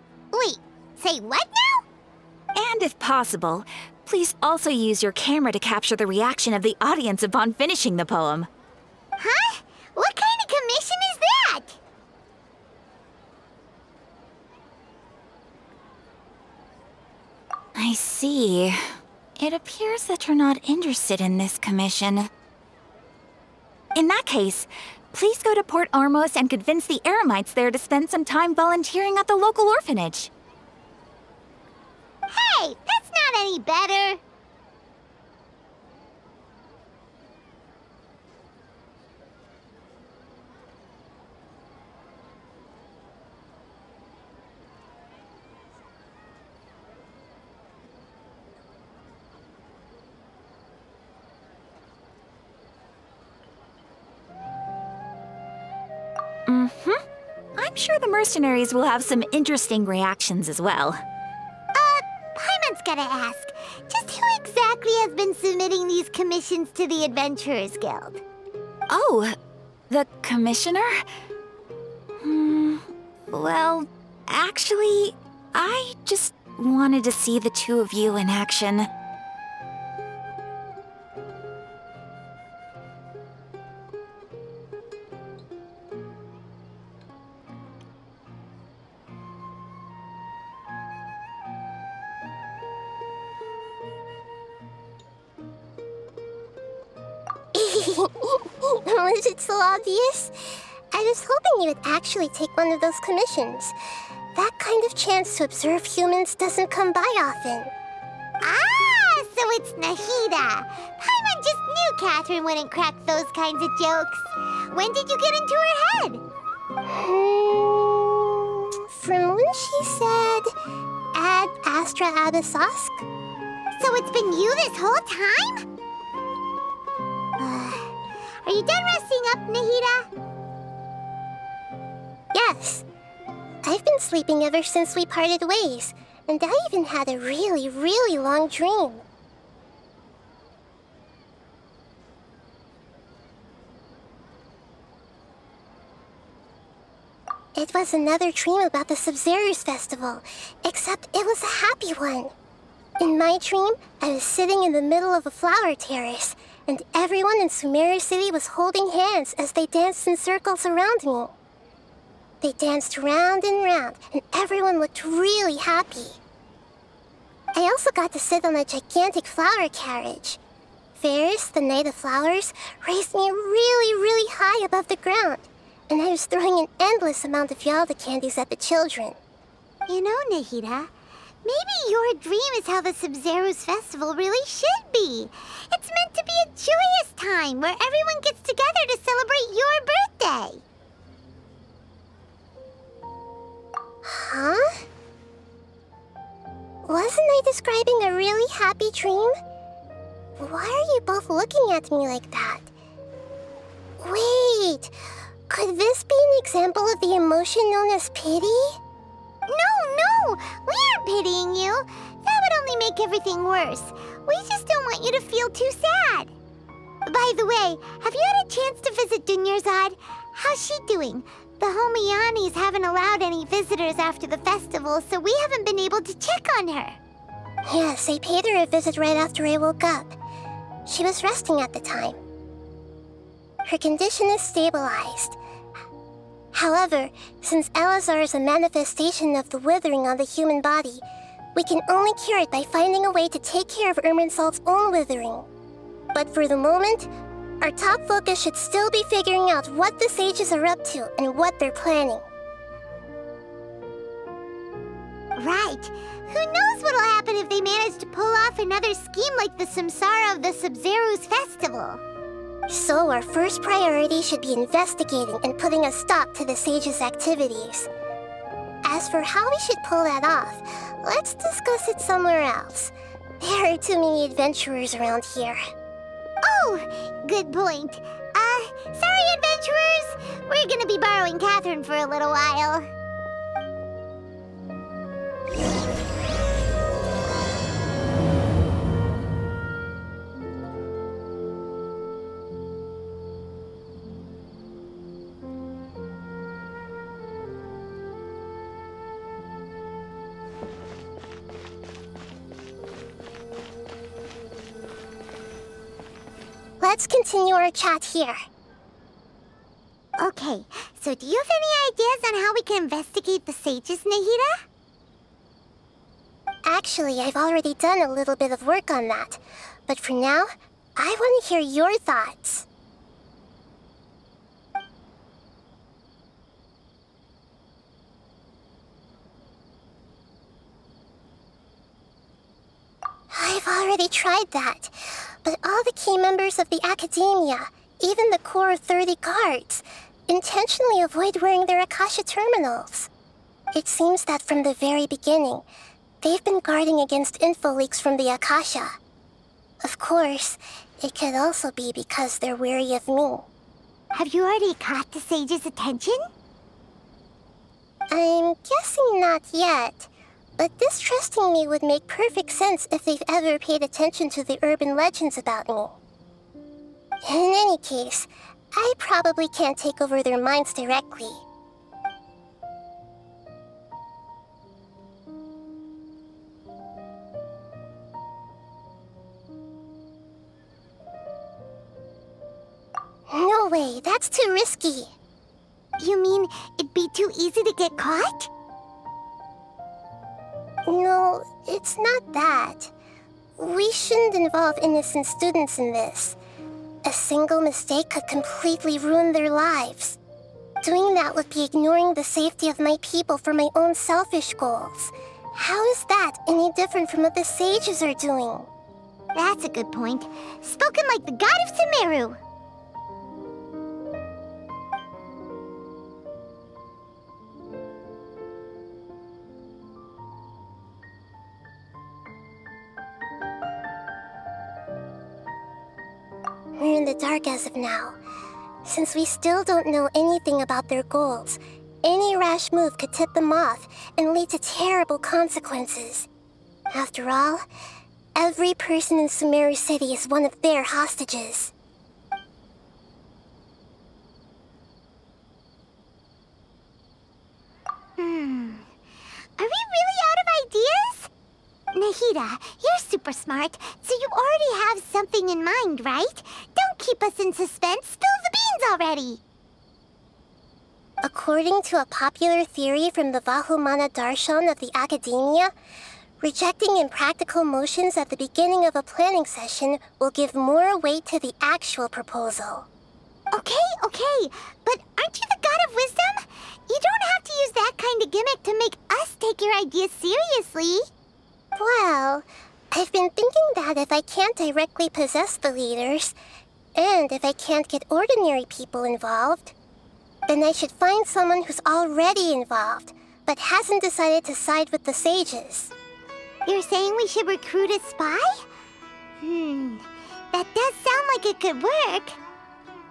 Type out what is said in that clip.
wait, say what now? And if possible, please also use your camera to capture the reaction of the audience upon finishing the poem. Huh? What kind of commission is that? I see. It appears that you're not interested in this commission. In that case, please go to Port Ormos and convince the Eremites there to spend some time volunteering at the local orphanage. Any better. Mm-hmm. I'm sure the mercenaries will have some interesting reactions as well. Gotta ask. Just who exactly has been submitting these commissions to the Adventurers Guild? Oh, the commissioner? Hmm, well, actually, I just wanted to see the two of you in action. Obvious? I was hoping you would actually take one of those commissions. That kind of chance to observe humans doesn't come by often. Ah, so it's Nahida. Paimon just knew Catherine wouldn't crack those kinds of jokes. When did you get into her head? Hmm, from when she said, Ad Astra Abyssosque? So it's been you this whole time? Are you done resting up, Nahida? Yes. I've been sleeping ever since we parted ways, and I even had a really, really long dream. It was another dream about the Sabzeruz festival, except it was a happy one. In my dream, I was sitting in the middle of a flower terrace, and everyone in Sumeru City was holding hands as they danced in circles around me. They danced round and round, and everyone looked really happy. I also got to sit on a gigantic flower carriage. Ferris, the Knight of Flowers, raised me really, really high above the ground, and I was throwing an endless amount of Yalda candies at the children. You know, Nahida, maybe your dream is how the Sabzeruz festival really should be. It's meant to be a joyous time where everyone gets together to celebrate your birthday. Huh? Wasn't I describing a really happy dream? Why are you both looking at me like that? Wait, could this be an example of the emotion known as pity? No, no, we aren't pitying you. That would only make everything worse. We just don't want you to feel too sad. By the way, have you had a chance to visit Dunyarzad? How's she doing? The Homianis haven't allowed any visitors after the festival, so we haven't been able to check on her. Yes, I paid her a visit right after I woke up. She was resting at the time. Her condition is stabilized. However, since Eleazar is a manifestation of the withering on the human body, we can only cure it by finding a way to take care of Irminsul's own withering. But for the moment, our top focus should still be figuring out what the sages are up to and what they're planning. Right. Who knows what'll happen if they manage to pull off another scheme like the Samsara of the Sabzeruz festival? So our first priority should be investigating and putting a stop to the sages' activities. As for how we should pull that off, let's discuss it somewhere else. There are too many adventurers around here. Oh, good point. Uh, sorry, adventurers. We're gonna be borrowing Catherine for a little while. Let's continue our chat here. Okay, so do you have any ideas on how we can investigate the sages, Nahida? Actually, I've already done a little bit of work on that. But for now, I want to hear your thoughts. I've already tried that. But all the key members of the Academia, even the Corps of 30 guards, intentionally avoid wearing their Akasha terminals. It seems that from the very beginning, they've been guarding against info leaks from the Akasha. Of course, it could also be because they're weary of me. Have you already caught the sage's attention? I'm guessing not yet. But distrusting me would make perfect sense if they've ever paid attention to the urban legends about me. In any case, I probably can't take over their minds directly. No way, that's too risky. You mean it'd be too easy to get caught? No, it's not that. We shouldn't involve innocent students in this. A single mistake could completely ruin their lives. Doing that would be ignoring the safety of my people for my own selfish goals. How is that any different from what the sages are doing? That's a good point. Spoken like the god of Sumeru. We're in the dark as of now. Since we still don't know anything about their goals, any rash move could tip them off and lead to terrible consequences. After all, every person in Sumeru City is one of their hostages. Hmm. Are we really out of ideas? Nahida, you're super smart, so you already have something in mind, right? Don't keep us in suspense. Spill the beans already. According to a popular theory from the Vahumana Darshan of the Academia, rejecting impractical motions at the beginning of a planning session will give more weight to the actual proposal. Okay, okay, but aren't you the god of wisdom? You don't have to use that kind of gimmick to make us take your ideas seriously. Well, I've been thinking that if I can't directly possess the leaders, and if I can't get ordinary people involved, then I should find someone who's already involved, but hasn't decided to side with the sages. You're saying we should recruit a spy? Hmm, that does sound like it could work.